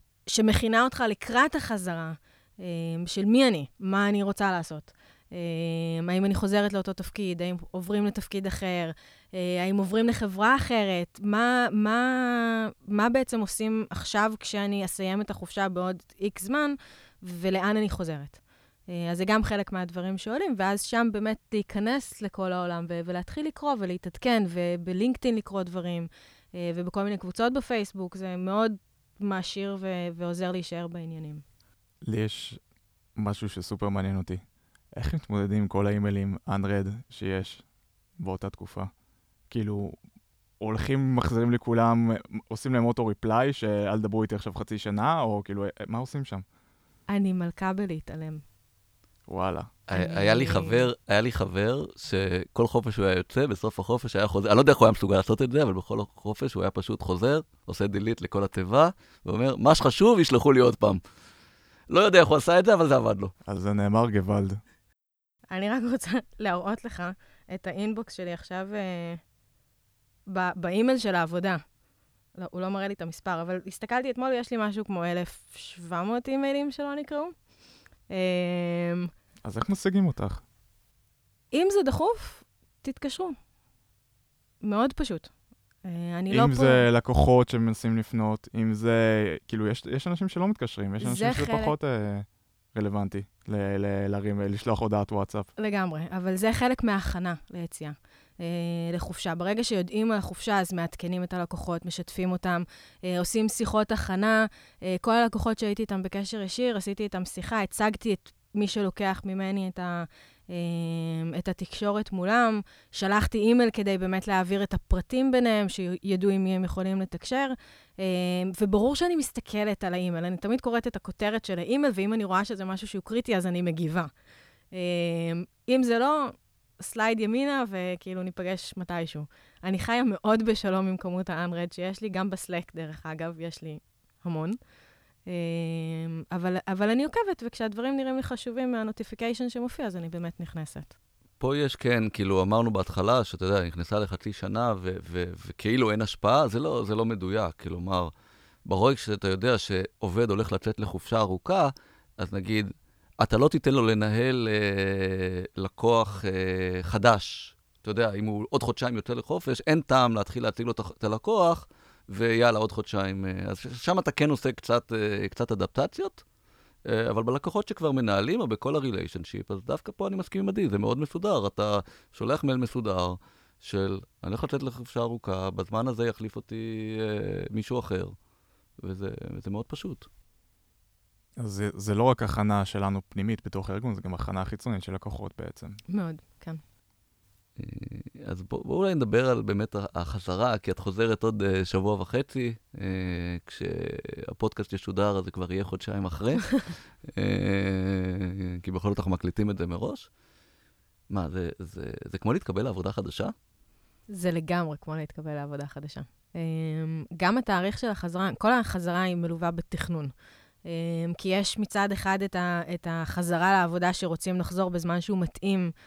שמכינה אותך לקראת החזרה, uh, של מי אני, מה אני רוצה לעשות. Uh, האם אני חוזרת לאותו תפקיד, האם עוברים לתפקיד אחר, uh, האם עוברים לחברה אחרת, מה, מה, מה בעצם עושים עכשיו כשאני אסיים את החופשה בעוד איקס זמן, ולאן אני חוזרת. אה, אז זה גם חלק מהדברים שעולים, ואז שם באמת להיכנס לכל העולם ו- ולהתחיל לקרוא ולהתעדכן, ובלינקדאין לקרוא דברים, אה, ובכל מיני קבוצות בפייסבוק, זה מאוד מעשיר ו- ועוזר להישאר בעניינים. לי יש משהו שסופר מעניין אותי. איך מתמודדים עם כל האימיילים unread שיש באותה תקופה? כאילו, הולכים, מחזירים לכולם, עושים להם אוטו ריפליי, שאל תדברו איתי עכשיו חצי שנה, או כאילו, מה עושים שם? אני מלכה בלהתעלם. וואלה. היה לי חבר, היה לי חבר שכל חופש הוא היה יוצא, בסוף החופש היה חוזר, אני לא יודע איך הוא היה מסוגל לעשות את זה, אבל בכל חופש הוא היה פשוט חוזר, עושה דילית לכל התיבה, ואומר, מה שחשוב, ישלחו לי עוד פעם. לא יודע איך הוא עשה את זה, אבל זה עבד לו. אז זה נאמר גוואלד. אני רק רוצה להראות לך את האינבוקס שלי עכשיו אה, באימייל של העבודה. לא, הוא לא מראה לי את המספר, אבל הסתכלתי אתמול, יש לי משהו כמו 1,700 אימיילים שלא נקראו. אמ, אז איך משיגים אותך? אם זה דחוף, תתקשרו. מאוד פשוט. אה, אני לא פה... אם זה לקוחות שמנסים לפנות, אם זה... כאילו, יש, יש אנשים שלא מתקשרים, יש אנשים שזה חלק... פחות אה, רלוונטי ל- ל- להרים, לשלוח הודעת וואטסאפ. לגמרי, אבל זה חלק מההכנה ליציאה. אה, לחופשה. ברגע שיודעים על החופשה, אז מעדכנים את הלקוחות, משתפים אותם, אה, עושים שיחות הכנה. אה, כל הלקוחות שהייתי איתם בקשר ישיר, עשיתי איתם שיחה, הצגתי את מי שלוקח ממני את, ה, את התקשורת מולם, שלחתי אימייל כדי באמת להעביר את הפרטים ביניהם, שידעו עם מי הם יכולים לתקשר. אה, וברור שאני מסתכלת על האימייל, אני תמיד קוראת את הכותרת של האימייל, ואם אני רואה שזה משהו שהוא קריטי, אז אני מגיבה. אה, אם זה לא, סלייד ימינה, וכאילו ניפגש מתישהו. אני חיה מאוד בשלום עם כמות ה-unread שיש לי, גם בסלק, דרך אגב, יש לי המון. אבל, אבל אני עוקבת, וכשהדברים נראים לי חשובים מהנוטיפיקיישן שמופיע, אז אני באמת נכנסת. פה יש כן, כאילו אמרנו בהתחלה, שאתה יודע, נכנסה לחצי שנה ו- ו- וכאילו אין השפעה, זה לא, זה לא מדויק. כלומר, ברגע שאתה יודע שעובד הולך לצאת לחופשה ארוכה, אז נגיד, אתה לא תיתן לו לנהל אה, לקוח אה, חדש. אתה יודע, אם הוא עוד חודשיים יוצא לחופש, אין טעם להתחיל להציג לו את הלקוח, ויאללה, עוד חודשיים. אה, אז שם אתה כן עושה קצת, אה, קצת אדפטציות. אה, אבל בלקוחות שכבר מנהלים, או בכל הריליישנשיפ, אז דווקא פה אני מסכים עם עדי, זה מאוד מסודר. אתה שולח מייל מסודר של, אני הולך לצאת לחופשה ארוכה, בזמן הזה יחליף אותי אה, מישהו אחר, וזה, וזה מאוד פשוט. אז זה, זה לא רק הכנה שלנו פנימית בתוך הארגון, זה גם הכנה חיצונית של לקוחות בעצם. מאוד, כן. אה, אז בואו בוא אולי נדבר על באמת החזרה, כי את חוזרת עוד uh, שבוע וחצי, uh, כשהפודקאסט ישודר אז זה כבר יהיה חודשיים אחרי, כי בכל זאת אנחנו מקליטים את זה מראש. מה, זה, זה, זה כמו להתקבל לעבודה חדשה? זה לגמרי כמו להתקבל לעבודה חדשה. גם התאריך של החזרה, כל החזרה היא מלווה בתכנון. כי יש מצד אחד את, ה, את החזרה לעבודה שרוצים לחזור בזמן שהוא מתאים.